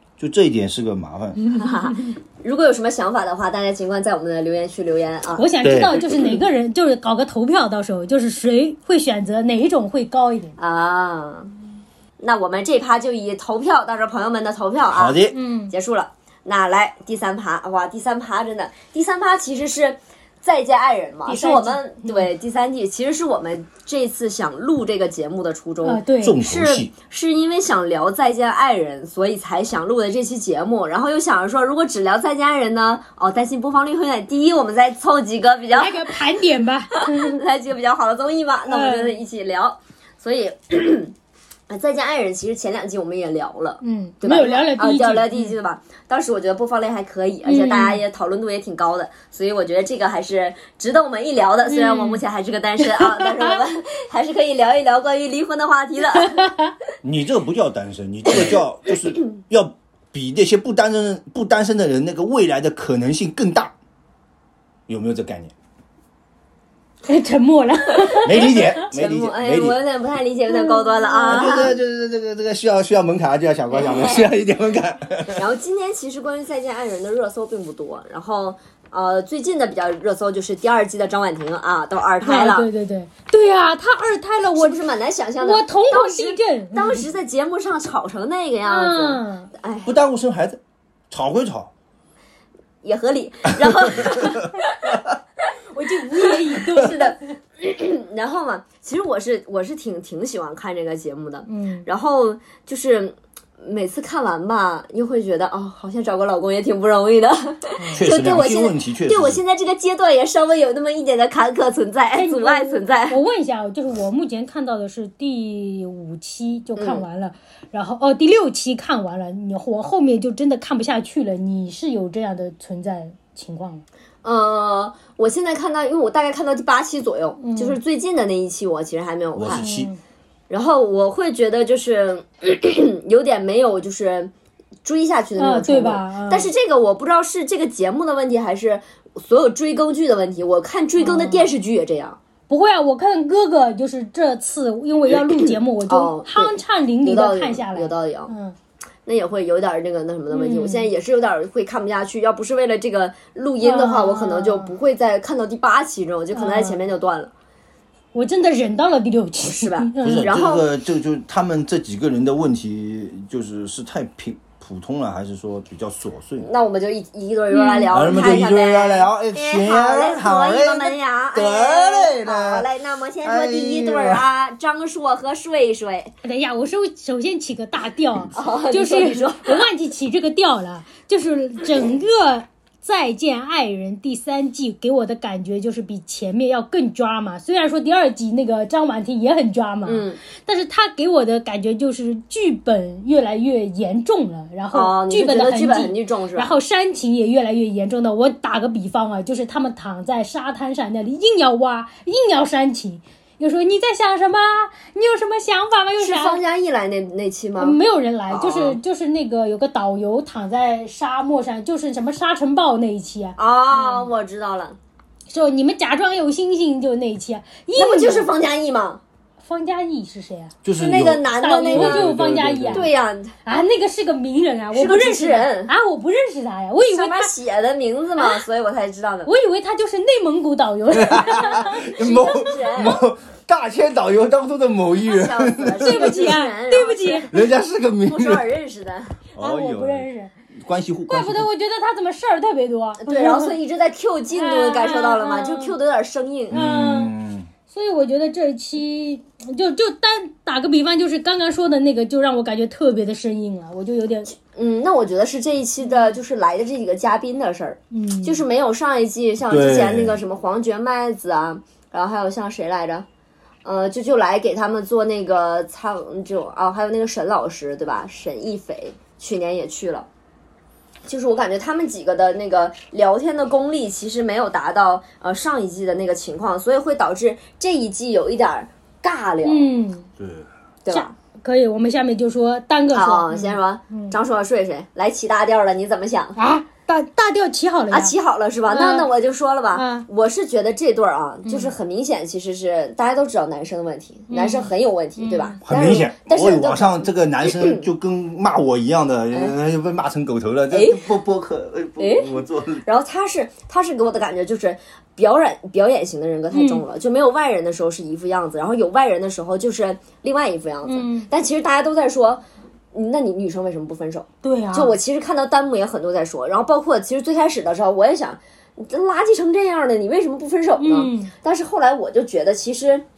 就这一点是个麻烦。嗯如果有什么想法的话，大家尽管在我们的留言区留言啊。我想知道，就是哪个人，就是搞个投票，到时候就是谁会选择哪一种会高一点。啊，那我们这趴就以投票，到时候朋友们的投票啊，好的，嗯，结束了。那来第三趴，哇，第三趴真的，第三趴其实是再见爱人嘛，第是三我季嗯们对第三季，其实是我们这次想录这个节目的初衷。啊，对，重头是戏，是因为想聊《再见爱人》，所以才想录的这期节目。然后又想着说，如果只聊《再见爱人》呢，哦，担心播放率会有点低，我们再凑几个比较来个盘点吧。 来几个比较好的综艺吧，那我们就嗯一起聊。所以， 呃再见爱人》其实前两季我们也聊了。嗯，对吧？没有聊聊第一季，嗯啊，聊聊第一季的吧。当时我觉得播放量还可以，而且大家也讨论度也挺高的，所以我觉得这个还是值得我们一聊嗯的。虽然我目前还是个单身 啊，但是我们还是可以聊一聊关于离婚的话题的。你这个不叫单身，你这个叫 就是要比那些不单身不单身的人那个未来的可能性更大，有没有这概念？哎沉默了。没 理解，没全理部，解，哎没，理我有解。点不太理解，有点高端了啊。嗯 这个就是这个这个需要需要门槛，就要想关哎想关，需要一点门槛。 然后今天其实关于《再见爱人》的热搜并不多，然后呃最近的比较热搜就是第二季的张婉婷啊，到二胎了，啊对对对，对呀、他二胎了，是我不是蛮难想象的？我瞳当孔地时震。当时在节目上吵成那个样子，嗯，哎，不耽误生孩子，吵归吵，也合理。然后 我就无言以对。是的，然后嘛，其实我是我是挺挺喜欢看这个节目的，嗯，然后就是。每次看完吧，又会觉得哦，好像找个老公也挺不容易的。确就对实良我现心在问题确实对我是现在这个阶段也稍微有那么一点的坎坷存在，阻碍存在。哎我问一下，啊就是我目前看到的是第五期就嗯看完了，然后哦第六期看完了，你我后面就真的看不下去了。你是有这样的存在情况吗？呃，我现在看到，因为我大概看到第八期左右，嗯就是最近的那一期，我其实还没有我看是。七，然后我会觉得就是 咳咳有点没有就是追下去的那啊，种对冲动。吧？嗯但是这个我不知道是这个节目的问题，还是所有追更剧的问题。我看追更嗯的电视剧也这样，不会啊，我看哥哥就是这次因为要录节目，我就哦对酣畅淋有漓道的理，看下来有。道理啊。嗯，那也会有点儿那个那什么的问题。嗯我现在也是有点儿会看不下去，要不是为了这个录音的话，啊我可能就不会再看到第八期这种，就可能在嗯前面就断了，我真的忍到了第六期，是吧？不是然这后个就就他们这几个人的问题，就是是太平普通了，还是说比较琐碎？那我们就一一对儿一对儿来聊，嗯看一下我们就一对儿一对儿呗。来聊哎行哎好嘞，好所嘞以我们呀，得哎嘞那好嘞，那我先说第一对儿啊，张硕和睡睡。等一下，哎我首首先起个大调啊， 哦就你是说你说我忘记起这个调了，就是整个《再见爱人》第三季给我的感觉就是比前面要更抓嘛。虽然说第二季那个张婉婷也很抓嘛，嗯，但是她给我的感觉就是剧本越来越严重了，然哦后，你是觉本的得痕迹，剧本很重是吧？然后煽情也越来越严重的。我打个比方啊，就是他们躺在沙滩上那里硬要挖，硬要煽情，又说你在想什么？你有什么想法吗？有是啥？方嘉译来那那期吗？没有人来，就是、哦就是那个有个导游躺在沙漠上，就是什么沙尘暴那一期啊，哦，我知道嗯了，说你们假装有星星就那一期啊，那不硬就是方嘉译吗？方嘉译是谁啊？就是那个有 男导的那游个，就方嘉译啊，对呀，啊，那个是个名人啊，是我个不认主持识他人啊，我不认识他呀，我以为上面他，写的名字嘛，所以我才知道的。啊我以为他就是内蒙古导游。某某大千导游当中的某一 人，笑死了， 对对不起啊，对不起，人家是个名不说我哎人，哦认识的，啊，我不认识，关系户，怪关不系户得我觉得他怎么事儿特别多。对，然后所以一直在 Q 进度，嗯感受到了吗？嗯就 Q 的有点生硬，嗯，嗯，所以我觉得这一期就就单打个比方，就是刚刚说的那个，就让我感觉特别的生硬了，我就有点嗯，那我觉得是这一期的，就是来的这几个嘉宾的事儿，嗯，就是没有上一季像对之前那个什么黄觉麦子啊，然后还有像谁来着？呃，就就来给他们做那个参就啊，还有那个沈老师对吧？沈亦斐去年也去了，就是我感觉他们几个的那个聊天的功力其实没有达到呃上一季的那个情况，所以会导致这一季有一点儿尬聊，嗯，对，对吧？可以，我们下面就说嗯单个好，说先说、张硕睡睡来起大调了，你怎么想？啊，大大调起好了呀，啊，起好了是吧？那嗯那我就说了吧，嗯我是觉得这对儿啊，就是很明显，其实是大家都知道男生的问题，嗯男生很有问题，对吧？很但是明显，但我是网上这个男生就跟骂我一样的，呃被骂成狗头了。这播播客，呃不哎我做然后他是他是给我的感觉就是表演表演型的人格太重嗯了，就没有外人的时候是一副样子，然后有外人的时候就是另外一副样子。嗯但其实大家都在说。嗯那你女生为什么不分手？对啊呀，就我其实看到弹幕也很多在说，然后包括其实最开始的时候我也想，你这垃圾成这样的，你为什么不分手呢？嗯但是后来我就觉得，其实